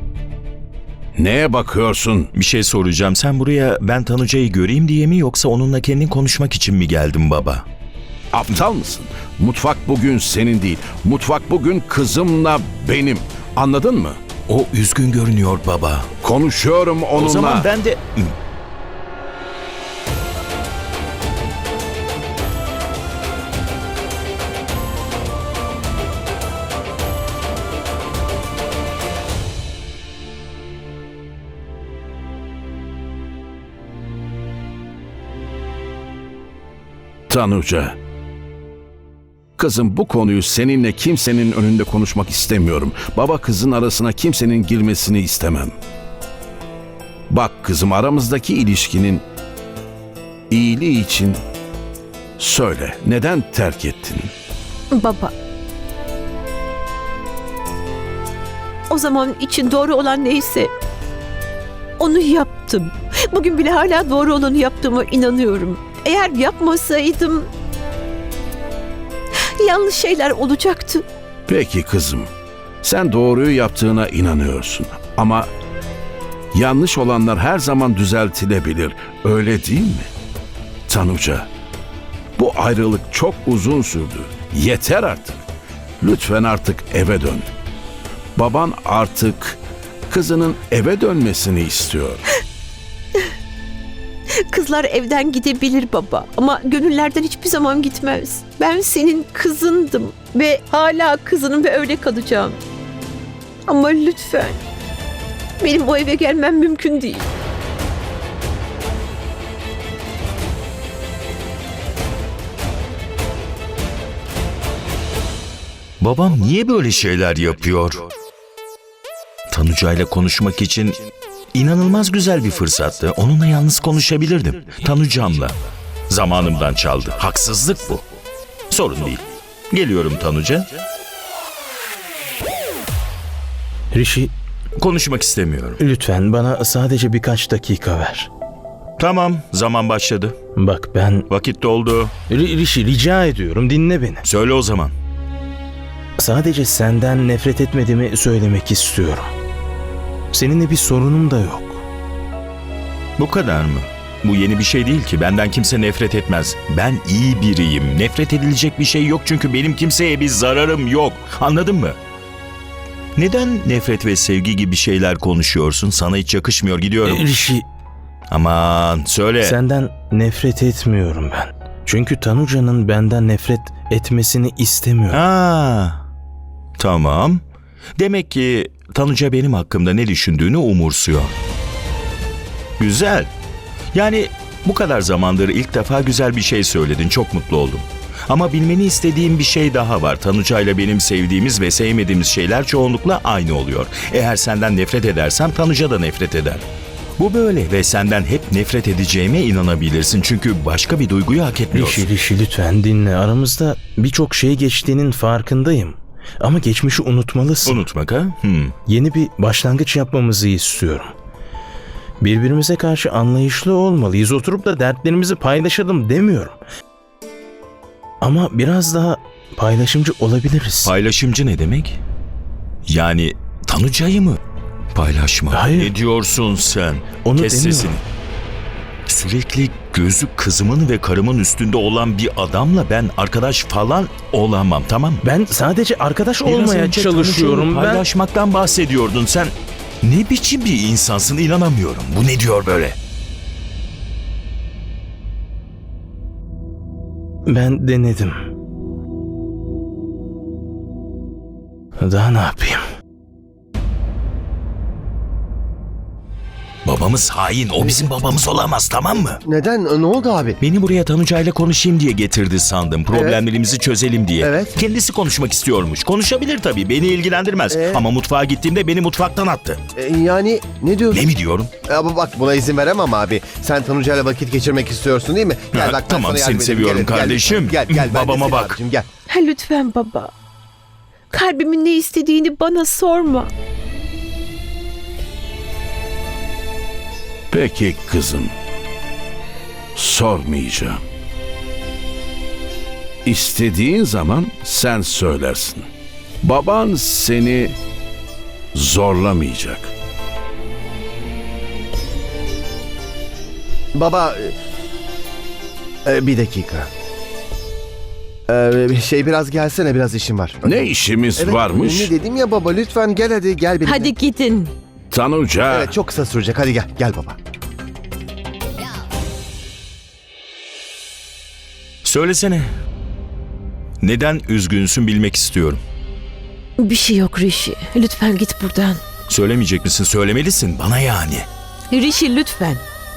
Neye bakıyorsun? Bir şey soracağım. Sen buraya ben Tanuca'yı göreyim diye mi yoksa onunla kendin konuşmak için mi geldin baba? Aptal mısın? Mutfak bugün senin değil. Mutfak bugün kızımla benim. Anladın mı? O üzgün görünüyor baba. Konuşuyorum onunla. O zaman ben de... Tanuca, Kızım bu konuyu seninle kimsenin önünde konuşmak istemiyorum. Baba kızın arasına kimsenin girmesini istemem. Bak kızım aramızdaki ilişkinin iyiliği için söyle neden terk ettin? Baba. O zaman için doğru olan neyse onu yaptım. Bugün bile hala doğru olanı yaptığıma inanıyorum. Eğer yapmasaydım yanlış şeyler olacaktı. Peki kızım. Sen doğruyu yaptığına inanıyorsun. Ama yanlış olanlar her zaman düzeltilebilir. Öyle değil mi? Tanuca. Bu ayrılık çok uzun sürdü. Yeter artık. Lütfen artık eve dön. Baban artık kızının eve dönmesini istiyor. Kızlar evden gidebilir baba ama gönüllerden hiçbir zaman gitmez. Ben senin kızındım ve hala kızınım ve öyle kalacağım. Ama lütfen benim o eve gelmem mümkün değil. Babam niye böyle şeyler yapıyor? Tanuca'yla konuşmak için inanılmaz güzel bir fırsattı. Onunla yalnız konuşabilirdim. Tanucam'la. Zamanımdan çaldı. Haksızlık bu. Sorun değil. Geliyorum Tanuca. Rishi Konuşmak istemiyorum. lütfen bana sadece birkaç dakika ver. Tamam, zaman başladı. Bak ben Vakit doldu. Ri- Rishi rica ediyorum dinle beni. Söyle o zaman. Sadece senden nefret etmediğimi söylemek istiyorum. Seninle bir sorunum da yok. Bu kadar mı? Bu yeni bir şey değil ki. Benden kimse nefret etmez. Ben iyi biriyim. Nefret edilecek bir şey yok çünkü benim kimseye bir zararım yok. Anladın mı? Neden nefret ve sevgi gibi şeyler konuşuyorsun? Sana hiç yakışmıyor. Gidiyorum. E, Rishi Aman söyle. senden nefret etmiyorum ben. Çünkü Tanuca'nın benden nefret etmesini istemiyorum. Ha. Tamam. Demek ki Tanuca benim hakkımda ne düşündüğünü umursuyor. Güzel. Yani bu kadar zamandır ilk defa güzel bir şey söyledin. Çok mutlu oldum. Ama bilmeni istediğim bir şey daha var. Tanuca ile benim sevdiğimiz ve sevmediğimiz şeyler çoğunlukla aynı oluyor. Eğer senden nefret edersem Tanuca da nefret eder. Bu böyle ve senden hep nefret edeceğime inanabilirsin. Çünkü başka bir duyguyu hak etmiyorsun. Rishi Rishi lütfen dinle. Aramızda birçok şey geçtiğinin farkındayım. Ama geçmişi unutmalısın. Unutmak ha? Hmm. Yeni bir başlangıç yapmamızı istiyorum. Birbirimize karşı anlayışlı olmalıyız. Oturup da dertlerimizi paylaşalım demiyorum. Ama biraz daha paylaşımcı olabiliriz. Paylaşımcı ne demek? Yani Tanuca'yı mı? Paylaşma. Hayır. Ne diyorsun sen? Onu Kes demiyorum. sesini. Sürekli gözü kızımın ve karımın üstünde olan bir adamla ben arkadaş falan olamam tamam mı? Ben sadece arkadaş Biraz olmaya önce çalışıyorum. Ben Paylaşmaktan bahsediyordun sen. Ne biçim bir insansın inanamıyorum. Bu ne diyor böyle? ben denedim. Daha ne yapayım? Babamız hain. O bizim babamız olamaz tamam mı? Neden? Ne oldu abi? Beni buraya Tanuca ile konuşayım diye getirdi sandım. Problemlerimizi çözelim diye. Evet. Kendisi konuşmak istiyormuş. Konuşabilir tabii. Beni ilgilendirmez. Ee? Ama mutfağa gittiğimde beni mutfaktan attı. E, yani ne diyorsun? Ne mi diyorum? Ama bak buna izin veremem abi. Sen Tanuca'yla vakit geçirmek istiyorsun değil mi? Gel Ha, bak ben tamam, sana seni edeyim. seviyorum Gel, gel, kardeşim. Gel gel, ben de Babama seni bak. abicim, gel. Ha, lütfen baba. Kalbimin ne istediğini bana sorma. Peki kızım. Sormayacağım. İstediğin zaman sen söylersin. Baban seni zorlamayacak. Baba e, bir dakika. E, şey biraz gelsene biraz işim var. Ne işimiz Evet, varmış? önemli dedim ya baba lütfen gel hadi gel benimle. Hadi gidin. Tanuca. Evet çok kısa sürecek hadi gel gel baba. Söylesene. Neden üzgünsün bilmek istiyorum. Bir şey yok Rishi. Lütfen git buradan. Söylemeyecek misin? Söylemelisin. Bana yani. Rishi lütfen.